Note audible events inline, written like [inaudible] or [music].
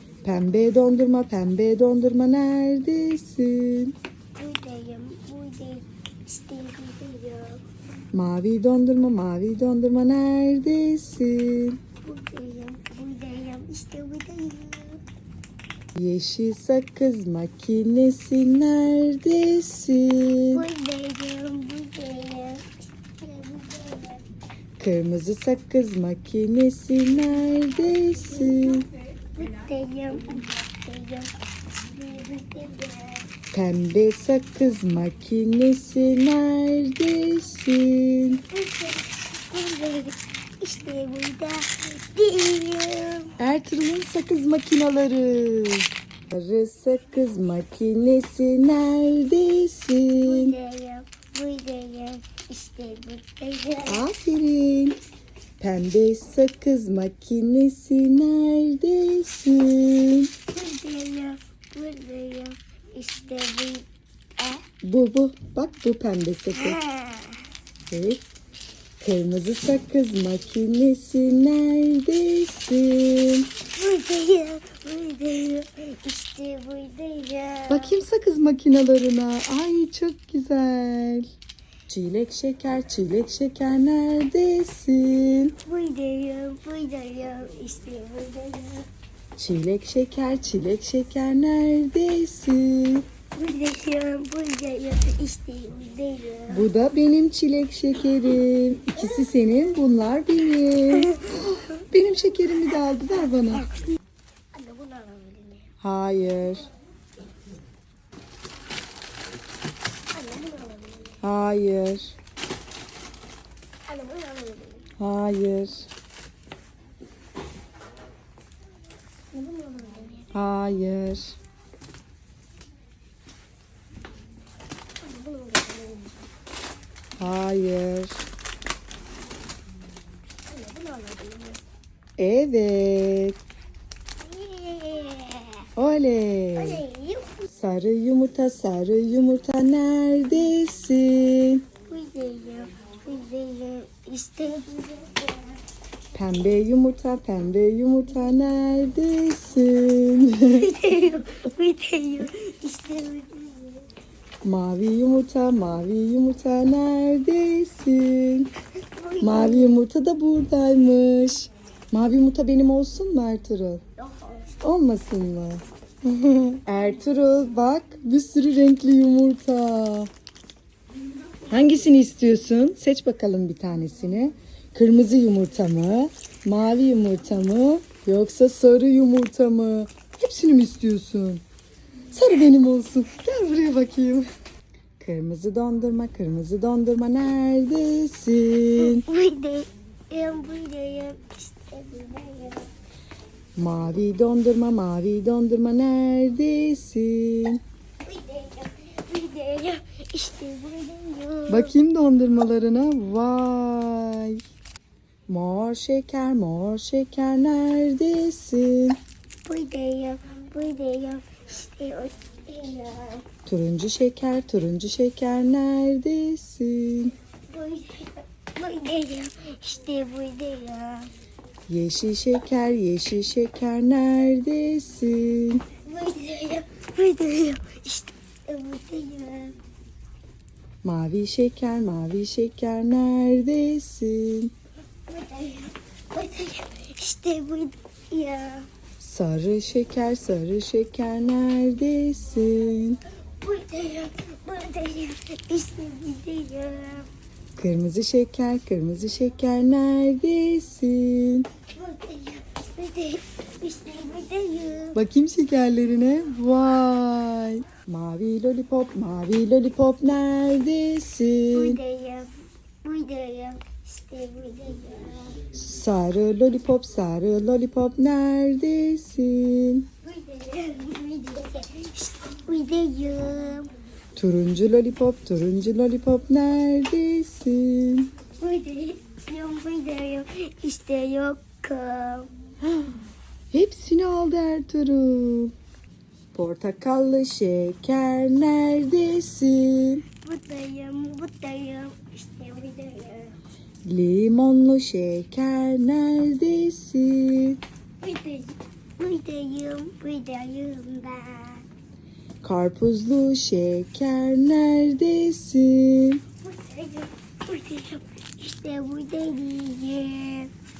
Pembe dondurma, pembe dondurma neredesin? Buradayım, buradayım, işte buradayım. Mavi dondurma, mavi dondurma neredesin? Buradayım, buradayım, işte buradayım. Yeşil sakız makinesi neredesin? Buradayım, buradayım. Kırmızı sakız makinesi neredesin? Buradayım, buradayım. Pembe sakız makinesi neredesin? Buradayım, işte burada değilim. Ertuğrul'un sakız makinaları. Sarı sakız makinesi neredesin? Buradayım, buradayım, işte buradayım. Aferin. Pembe sakız makinesi neredesin? Buradayım, buradayım, işte burada. Bu bu. Bak bu pembe sakız. Evet. Kırmızı sakız makinesi neredesin? Buradayım, buradayım, işte buradayım. Bakayım sakız makinalarına. Ay çok güzel. Çilek şeker, çilek şeker neredesin? Buradayım, buradayım, işte buradayım. Çilek şeker, çilek şeker neredesin? Bu da benim çilek şekerim. İkisi senin, bunlar benim. [laughs] Benim şekerimi de aldı. Ver bana. Hayır. Hayır. Hayır. Hayır. Hayır. Evet. Oley. Sarı yumurta, sarı yumurta neredesin? Pembe yumurta, pembe yumurta neredesin? Buradayım, buradayım, işte. Mavi yumurta, mavi yumurta neredesin? Mavi yumurta da buradaymış. Mavi yumurta benim olsun mu Ertuğrul? Olmasın mı? [laughs] Ertuğrul bak bir sürü renkli yumurta. Hangisini istiyorsun? Seç bakalım bir tanesini. Kırmızı yumurta mı? Mavi yumurta mı? Yoksa sarı yumurta mı? Hepsini mi istiyorsun? Sarı benim olsun. Gel buraya bakayım. Kırmızı dondurma, kırmızı dondurma neredesin? buradayım, buradayım, işte buradayım. Mavi dondurma, mavi dondurma neredesin? Buradayım, buradayım, işte buradayım. Bakayım dondurmalarına. Vay. Mor şeker, mor şeker neredesin? Buradayım, buradayım. Turuncu şeker, turuncu şeker neredesin? Buradayım, işte buradayım. Yeşil şeker, yeşil şeker neredesin? Buradayım, buradayım, işte buradayım. Mavi şeker, mavi şeker neredesin? Buradayım, buradayım, işte buradayım. Sarı şeker, sarı şeker neredesin? Buradayım, buradayım, işte buradayım. Kırmızı şeker, kırmızı şeker neredesin? Buradayım, buradayım, işte buradayım. Bakayım şekerlerine. Vay. Mavi lollipop, mavi lollipop neredesin? Buradayım, buradayım, işte buradayım. Sarı lollipop, sarı lollipop neredesin? İşte buradayım. Turuncu lollipop, turuncu lollipop neredesin? Buradayım, buradayım, işte yokum. Hepsini aldı Ertuğrul. Portakallı şeker neredesin? Buradayım, buradayım, işte buradayım. Limonlu şeker neredesin? Buradayım, buradayım, buradayım ben. Karpuzlu şeker neredesin? Buradayım, buradayım, işte buradayım.